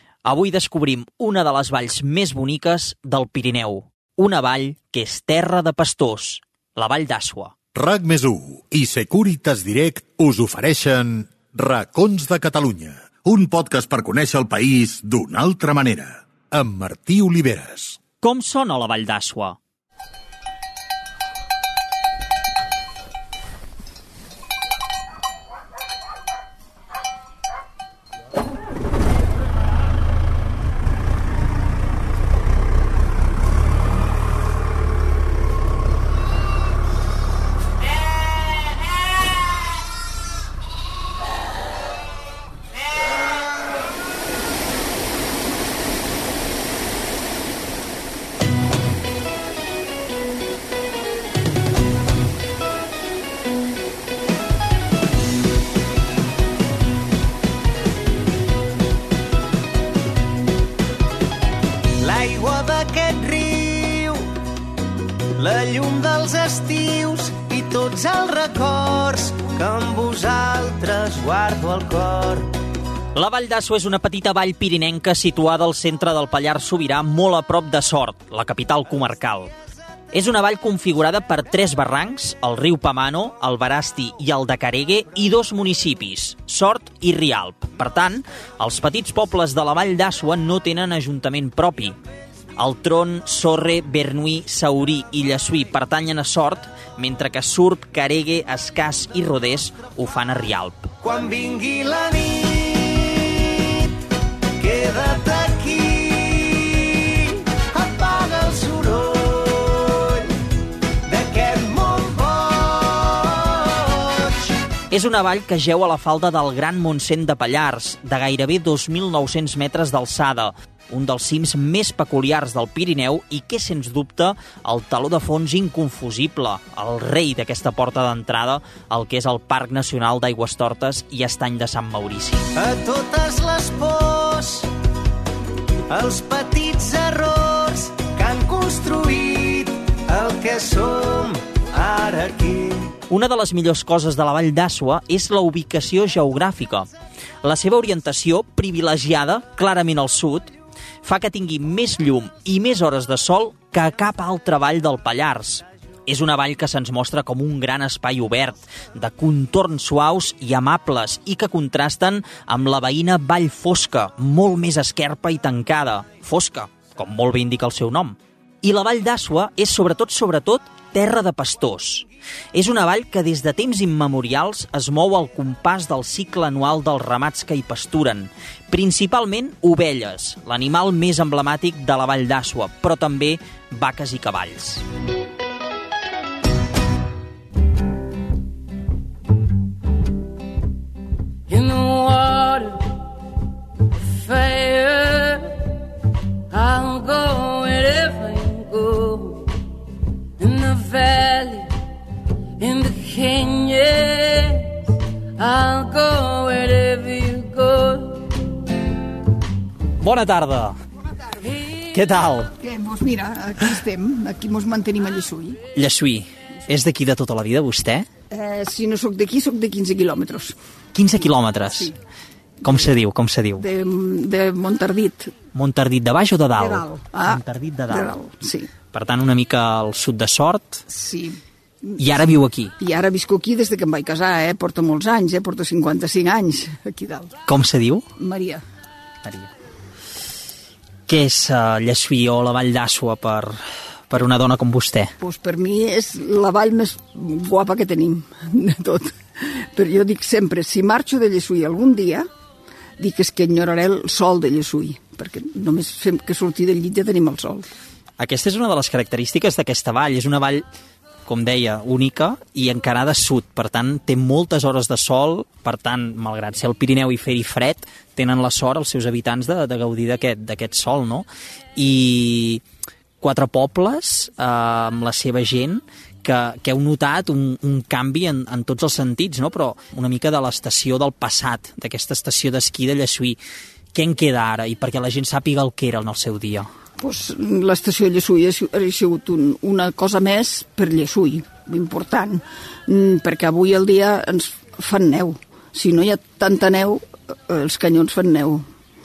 Avui descobrim una de les valls més boniques del Pirineu, una vall que és terra de pastors, la Vall d'Asua. RAC més i Securitas Direct us ofereixen Racons de Catalunya, un podcast per conèixer el país d'una altra manera, amb Martí Oliveres. Com sona la Vall d'Asua? La Vall d'Asua és una petita vall pirinenca situada al centre del Pallars Sobirà, molt a prop de Sort, la capital comarcal. És una vall configurada per tres barrancs, el riu Pamano, el Barasti i el de Caregue, i dos municipis, Sort i Rialp. Per tant, els petits pobles de la Vall d'Asua no tenen ajuntament propi. El Tron, Sorre, Bernuí, Saurí i Llesuí pertanyen a Sort, mentre que Surp, Caregue, Escàs i Rodés ho fan a Rialp. Quan vingui la nit, queda't aquí, apaga el soroll d'aquest món boig. És una vall que jeu a la falda del Gran Montsent de Pallars, de gairebé 2.900 metres d'alçada, un dels cims més peculiars del Pirineu i que, sens dubte, el taló de fons inconfusible, el rei d'aquesta porta d'entrada, el que és el Parc Nacional d'Aigüestortes i Estany de Sant Maurici. A totes les pors, els petits errors que han construït el que som ara aquí. Una de les millors coses de la Vall d'Asua és la ubicació geogràfica. La seva orientació, privilegiada clarament al sud, fa que tingui més llum i més hores de sol que cap altra vall del Pallars. És una vall que se'ns mostra com un gran espai obert, de contorns suaus i amables i que contrasten amb la veïna vall fosca, molt més esquerpa i tancada. Fosca, com molt bé indica el seu nom. I la vall d'Asua és sobretot, sobretot, terra de pastors. És una vall que des de temps immemorials es mou al compàs del cicle anual dels ramats que hi pasturen, principalment ovelles, l'animal més emblemàtic de la vall d'Asua, però també vaques i cavalls. in water, fire. I'll go wherever you go. In the valley, in the canyons, I'll go wherever you go. Bona tarda! Què tal? Què, doncs mira, aquí estem, aquí mos mantenim a Llessull. Llesuí, és d'aquí de tota la vida, vostè? Eh, si no sóc d'aquí, sóc de 15 quilòmetres, 15 quilòmetres. Sí. Com se diu, com se diu? de, de Montardit. Montardit de baix o de dalt? De dalt. Ah, Montardit de dalt. De dalt, sí. Per tant, una mica al sud de Sort, sí. i ara viu aquí. I ara visco aquí des de que em vaig casar, eh? Porto molts anys, eh? Porto 55 anys aquí dalt. Com se diu? Maria. Maria. Què és uh, Llesuí o la Vall d'Asua per, per una dona com vostè? Pues per mi és la vall més guapa que tenim de tot. Però jo dic sempre, si marxo de Llessull algun dia, dic és que enyoraré el sol de Llessull, perquè només fem que sortir del llit ja tenim el sol. Aquesta és una de les característiques d'aquesta vall. És una vall, com deia, única i encarada sud. Per tant, té moltes hores de sol. Per tant, malgrat ser el Pirineu i fer-hi fred, tenen la sort els seus habitants de, de gaudir d'aquest sol, no? I quatre pobles eh, amb la seva gent que, que heu notat un, un canvi en, en tots els sentits, no? però una mica de l'estació del passat, d'aquesta estació d'esquí de Lleçuí. Què en queda ara i perquè la gent sàpiga el que era en el seu dia? pues, l'estació de Lleçuí ha, si- ha sigut un, una cosa més per Lleçuí, important, mm, perquè avui el dia ens fan neu. Si no hi ha tanta neu, eh, els canyons fan neu